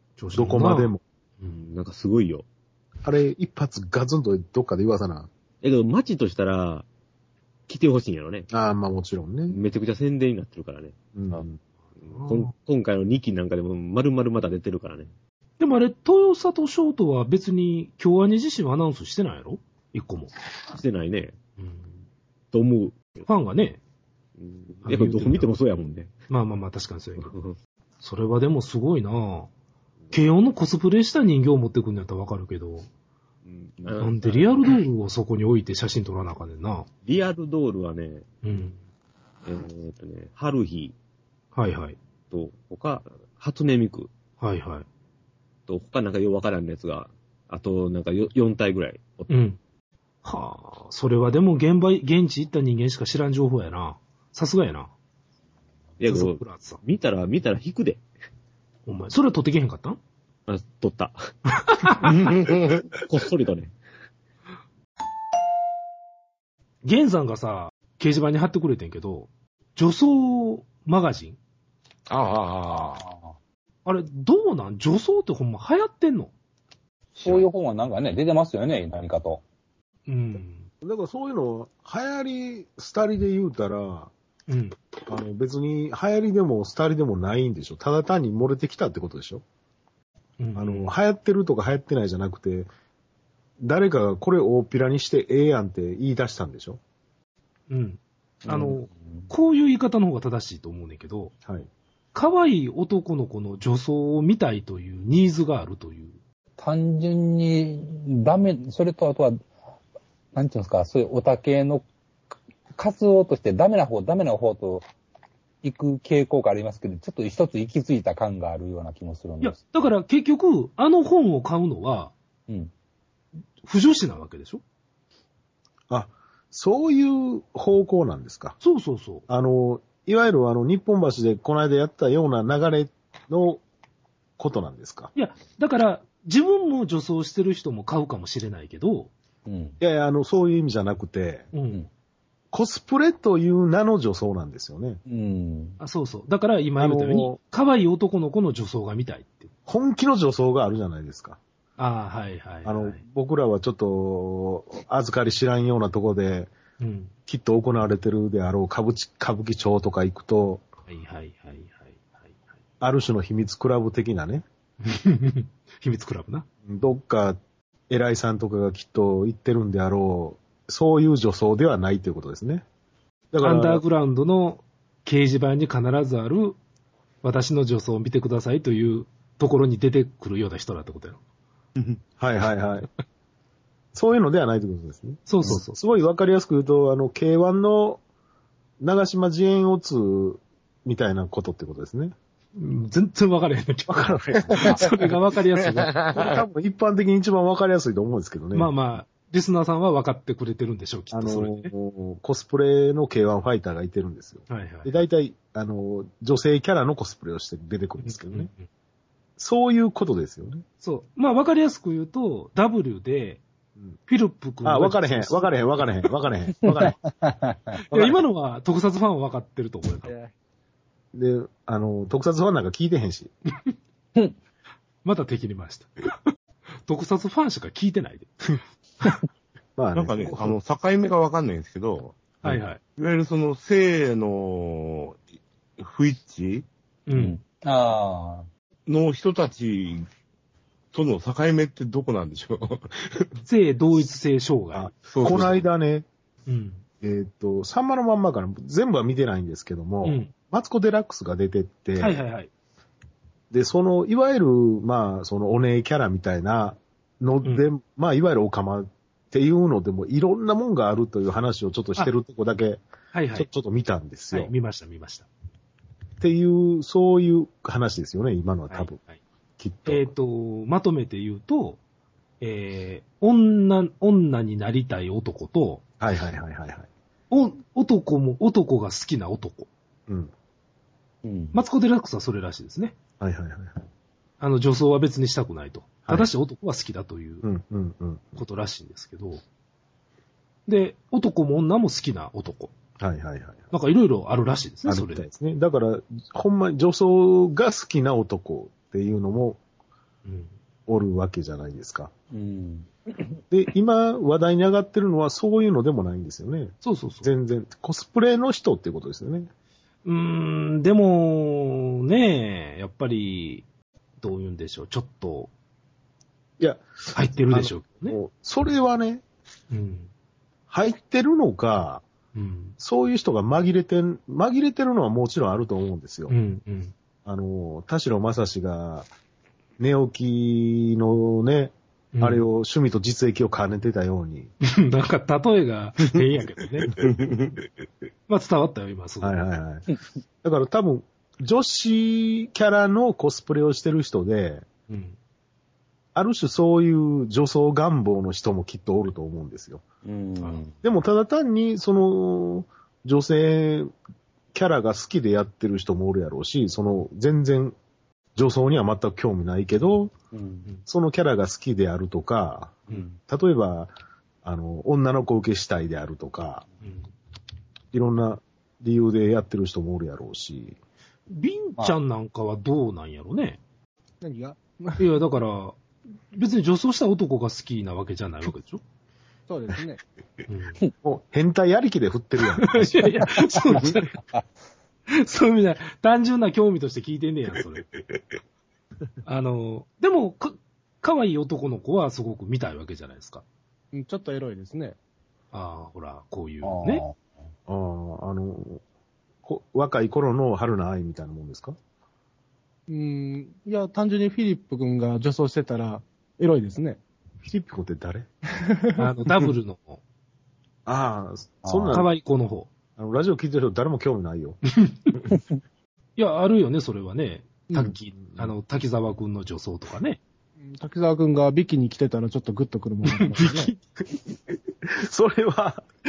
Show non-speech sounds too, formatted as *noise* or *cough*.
調子乗どるこまで。も。うん。なんかすごいよ。あれ、一発ガツンとどっかで言わさな。え、けど街としたら、来てほしいんやろね。ああ、まあもちろんね。めちゃくちゃ宣伝になってるからね。うん。 *laughs* こん今回の2期なんかでも丸々また出てるからね。でもあれ、豊里翔とは別に、京アニ自身はアナウンスしてないやろ一個も。してないね。うん。と思う。ファンがね、うんあやっぱ言うてどるこ見てもそうやもんね。まあまあまあ、確かにそうやけど。それはでもすごいなぁ。慶応のコスプレした人形を持ってくんのやったらわかるけど、なんでリアルドールをそこに置いて写真撮らなあかんねんな。リアルドールはね、うん。えーっとね、春日はいはい。と、他、初音ミクはいはい。と、他なんかようわからんやつが、あと、なんかよ4体ぐらいおっうん。はあ、それはでも現場、現地行った人間しか知らん情報やな。さすがやな。いやけジョどセフ、ラーツさん。見たら、見たら引くで。お前、それは取ってけへんかったんあ、撮った。こっそりとね。ゲンさんがさ、掲示板に貼ってくれてんけど、女装マガジン。ああ、ああ。あれ、どうなん女装ってほんま流行ってんのそういう本はなんかね、出てますよね、何かと。うん。だからそういうの、流行り、廃りで言うたら、うん。あの別に流行りでも廃りでもないんでしょ。ただ単に漏れてきたってことでしょ。うんあの、流行ってるとか流行ってないじゃなくて、誰かがこれ大っぴらにしてええやんって言い出したんでしょ。うん。あの、うんこういう言い方の方が正しいと思うねんけど、はい。可愛い男の子の女装を見たいというニーズがあるという。単純に、ダメ、それとあとは、なんていうんですか、そういうオタ系の活動としてダメな方、ダメな方と行く傾向がありますけど、ちょっと一つ行き着いた感があるような気もするんいやです。、だから結局、あの本を買うのは、うん。不女子なわけでしょあ、そういう方向なんですか。そうそうそう。あの、いわゆるあの、日本橋でこの間やったような流れのことなんですか。いや、だから、自分も女装してる人も買うかもしれないけど、うん。いやいや、あの、そういう意味じゃなくて、うん。んコスプレという名の女装なんですよね。うん。あそうそう。だから今言ったようあにの、可愛い男の子の女装が見たいって。本気の女装があるじゃないですか。ああ、はいはい、はい。あの、僕らはちょっと、預かり知らんようなとこで、うん。きっと行われてるであろう歌舞伎歌舞伎町とか行くと、はいはいはいはいはいある種の秘密クラブ的なね、はい。秘密クラブな。どっか偉いさんとかがきっと行ってるんであろう、そういう女装ではないということですね。だかアンダらー、グラウンドの掲示板に必ずある、私の女装を見てくださいというところに出てくるような人だってことやろ。はいはいはい。そういうのではないということですね。そうそうそう。すごいわかりやすく言うと、あの、K1 の長島自演をつみたいなことってことですね。うん全然わ *laughs* からへんねんけど。わからない。こそれがわかりやすいね。れ多分一般的に一番わかりやすいと思うんですけどね。まあまあ、リスナーさんは分かってくれてるんでしょう、きっあとのそれでね。コスプレの K1 ファイターがいてるんですよ。はいはで、い。大体、あの、女性キャラのコスプレをして出てくるんですけどね。うんそういうことですよね。そう。まあ、わかりやすく言うと、W でうん、フィリップ君があ、分かれへん、分かれへん、分かれへん、分かれへん、分かれへん。いや、今のは特撮ファンは分かってると思うよ。で、あの、特撮ファンなんか聞いてへんし。また敵にました。 *laughs* 特撮ファンしか聞いてないで。まあ、なんかね、あの、境目がわかんないんですけど、はいはい。いわゆるその、性の不一う。。致うんああ。の人たちとの境目ってどこなんでしょう性同一性障あ害。そうこの間ね、うん。えーっと、さんまのまんまから全部は見てないんですけども、うん。マツコ・デラックスが出てって、はいはいはい。で、その、いわゆる、まあ、その、お姉キャラみたいなので、まあ、いわゆるオカマっていうのでも、いろんなもんがあるという話をちょっとしてるとこだけ、はいちょはい。ちょっと見たんですはよ、い、見ました見ました。っていう、そういう話ですよね、今のは多分、はいはいきっと。えっ、と、まとめて言うと、えー、女、女になりたい男と、はいはいはいはいはい。お、男も男が好きな男。うん。うん。マツコ・デラックスはそれらしいですね。はいはいはいはい。あの、女装は別にしたくないと。はたいだし男は好きだといううんうんうん。ことらしいんですけど。で、男も女も好きな男。はいはいはい。なんかいろいろあるらしいですあね、そるみれたいで。ですね。だから、ほんまに女装が好きな男っていうのもうんおるわけじゃないですか。うん。で、今話題に上がってるのはそういうのでもないんですよね。そうそうそう。全然。コスプレの人っていうことですよね。うーん、でも、ねえ、やっぱり、どう言うんでしょう。ちょっと、いや、入ってるでしょうけどね。もうそれはね、うん。入ってるのか、うん。そういう人が紛れてん、紛れてるのはもちろんあると思うんですよ。うん。うん。 *laughs* あの、田代正史が、寝起きのね、うんあれを、趣味と実益を兼ねてたように。なんか例えが変やけど *laughs* ね。まあ伝わったよ、今すご。はいいはいはい。だから多分、女子キャラのコスプレをしてる人で、うん。ある種そういう女装願望の人もきっとおると思うんですよ。うん。でもただ単に、その、女性キャラが好きでやってる人もおるやろうし、その、全然、女装には全く興味ないけど、うん。そのキャラが好きであるとか、うん。例えば、あの、女の子受けしたいであるとか、うん。いろんな理由でやってる人もおるやろうし、ビンちゃんなんかはどうなんやろね。何がいや、だから、別に女装した男が好きなわけじゃないわけでしょ。そうですね。うん、いもう変態ありきで振ってるやん。やいや、そうじゃないそういう意味じゃない単純な興味として聞いてんねや、それ。あの、でも、か、可愛い男の子はすごく見たいわけじゃないですか。うんちょっとエロいですね。ああ、ほら、こういうああね。。ああ、あの、こ若い頃の春の愛みたいなもんですかうん。いや、単純にフィリップ君が女装してたら、エロいですね。フィリピコって誰あの、ダブルの方ああ、そんな可ん愛い子の方。あの、ラジオ聞いてる人誰も興味な *laughs* いよ。いや、あるよね、それはね。滝、うんあの、滝沢くんの女装とかね。うん滝沢君がビキに来てたらちょっとグッとくるものありますね。それは、